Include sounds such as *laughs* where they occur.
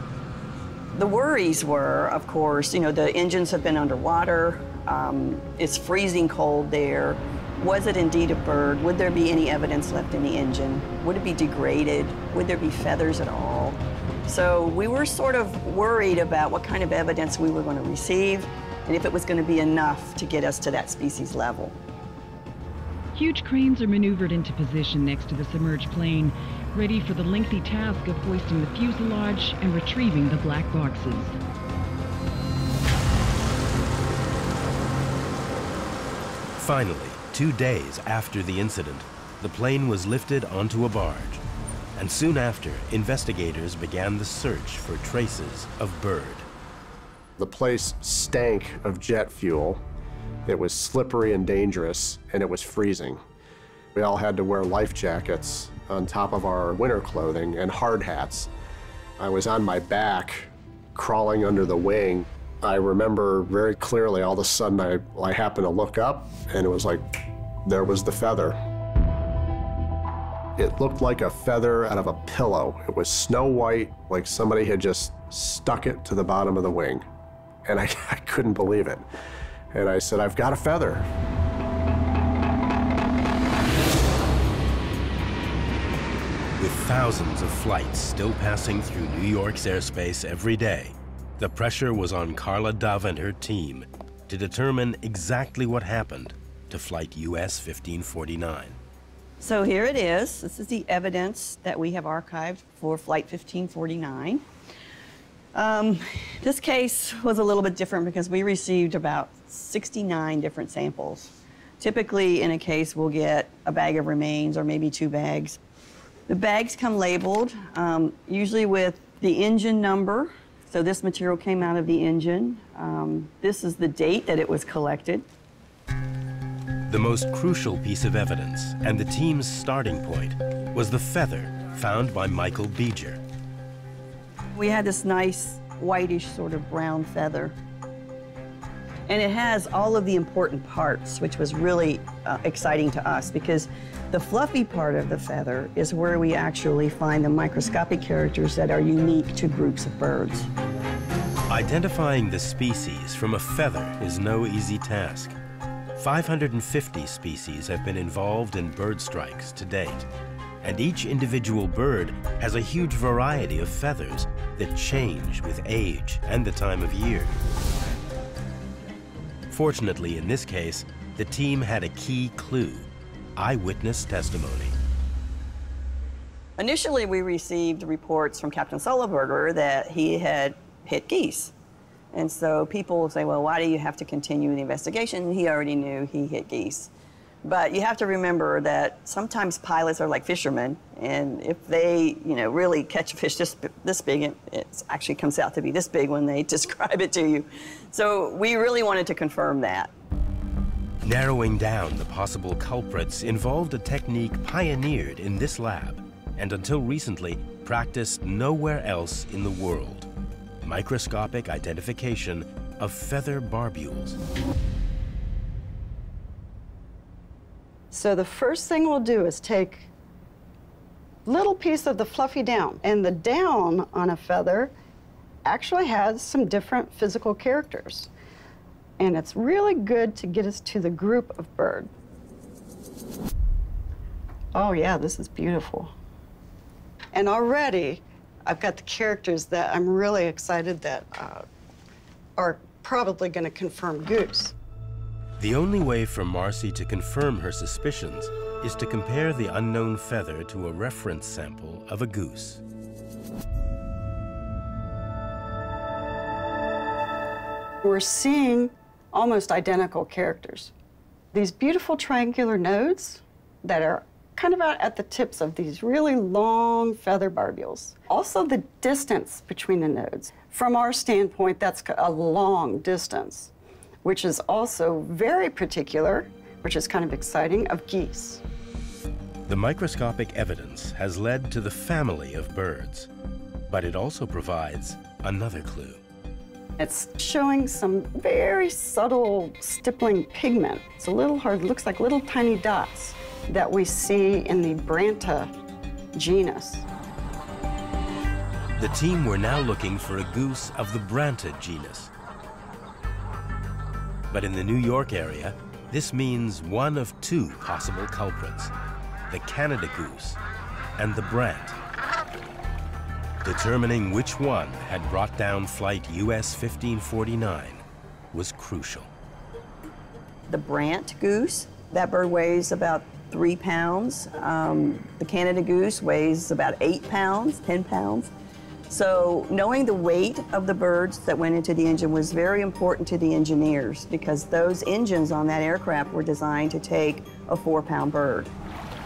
The worries were, of course, you know, the engines have been underwater, um, it's freezing cold there. Was it indeed a bird? Would there be any evidence left in the engine? Would it be degraded? Would there be feathers at all? So we were sort of worried about what kind of evidence we were going to receive and if it was going to be enough to get us to that species level. Huge cranes are maneuvered into position next to the submerged plane, ready for the lengthy task of hoisting the fuselage and retrieving the black boxes. Finally, two days after the incident, the plane was lifted onto a barge. And soon after, investigators began the search for traces of bird. The place stank of jet fuel. It was slippery and dangerous, and it was freezing. We all had to wear life jackets on top of our winter clothing and hard hats. I was on my back, crawling under the wing. I remember very clearly all of a sudden I, I happened to look up, and it was like there was the feather. It looked like a feather out of a pillow. It was snow white, like somebody had just stuck it to the bottom of the wing. And I, *laughs* I couldn't believe it. And I said, I've got a feather. Thousands of flights still passing through New York's airspace every day, the pressure was on Carla Dove and her team to determine exactly what happened to Flight US 1549. So here it is. This is the evidence that we have archived for Flight 1549. Um, this case was a little bit different because we received about 69 different samples. Typically, in a case, we'll get a bag of remains or maybe two bags. The bags come labeled, um, usually with the engine number. So this material came out of the engine. Um, this is the date that it was collected. The most crucial piece of evidence and the team's starting point was the feather found by Michael Begier. We had this nice whitish sort of brown feather. And it has all of the important parts, which was really uh, exciting to us because the fluffy part of the feather is where we actually find the microscopic characters that are unique to groups of birds. Identifying the species from a feather is no easy task. 550 species have been involved in bird strikes to date, and each individual bird has a huge variety of feathers that change with age and the time of year. Fortunately, in this case, the team had a key clue, eyewitness testimony. Initially, we received reports from Captain Sullenberger that he had hit geese. And so people say, well, why do you have to continue the investigation? He already knew he hit geese. But you have to remember that sometimes pilots are like fishermen, and if they, you know, really catch a fish this, this big, it, it actually comes out to be this big when they *laughs* describe it to you. So we really wanted to confirm that. Narrowing down the possible culprits involved a technique pioneered in this lab and until recently practiced nowhere else in the world. Microscopic identification of feather barbules. So the first thing we'll do is take little piece of the fluffy down, and the down on a feather actually has some different physical characters. And it's really good to get us to the group of bird. Oh yeah, this is beautiful. And already, I've got the characters that I'm really excited that uh, are probably going to confirm goose. The only way for Marcy to confirm her suspicions is to compare the unknown feather to a reference sample of a goose. We're seeing almost identical characters. These beautiful triangular nodes that are kind of out at the tips of these really long feather barbules. Also the distance between the nodes. From our standpoint, that's a long distance, which is also very particular, which is kind of exciting, of geese. The microscopic evidence has led to the family of birds, but it also provides another clue. It's showing some very subtle stippling pigment. It's a little hard, looks like little tiny dots that we see in the Branta genus. The team were now looking for a goose of the Branta genus. But in the New York area, this means one of two possible culprits, the Canada goose and the Brant. Determining which one had brought down flight US 1549 was crucial. The Brant goose, that bird weighs about three pounds. Um, the Canada goose weighs about eight pounds, 10 pounds. So knowing the weight of the birds that went into the engine was very important to the engineers because those engines on that aircraft were designed to take a four pound bird.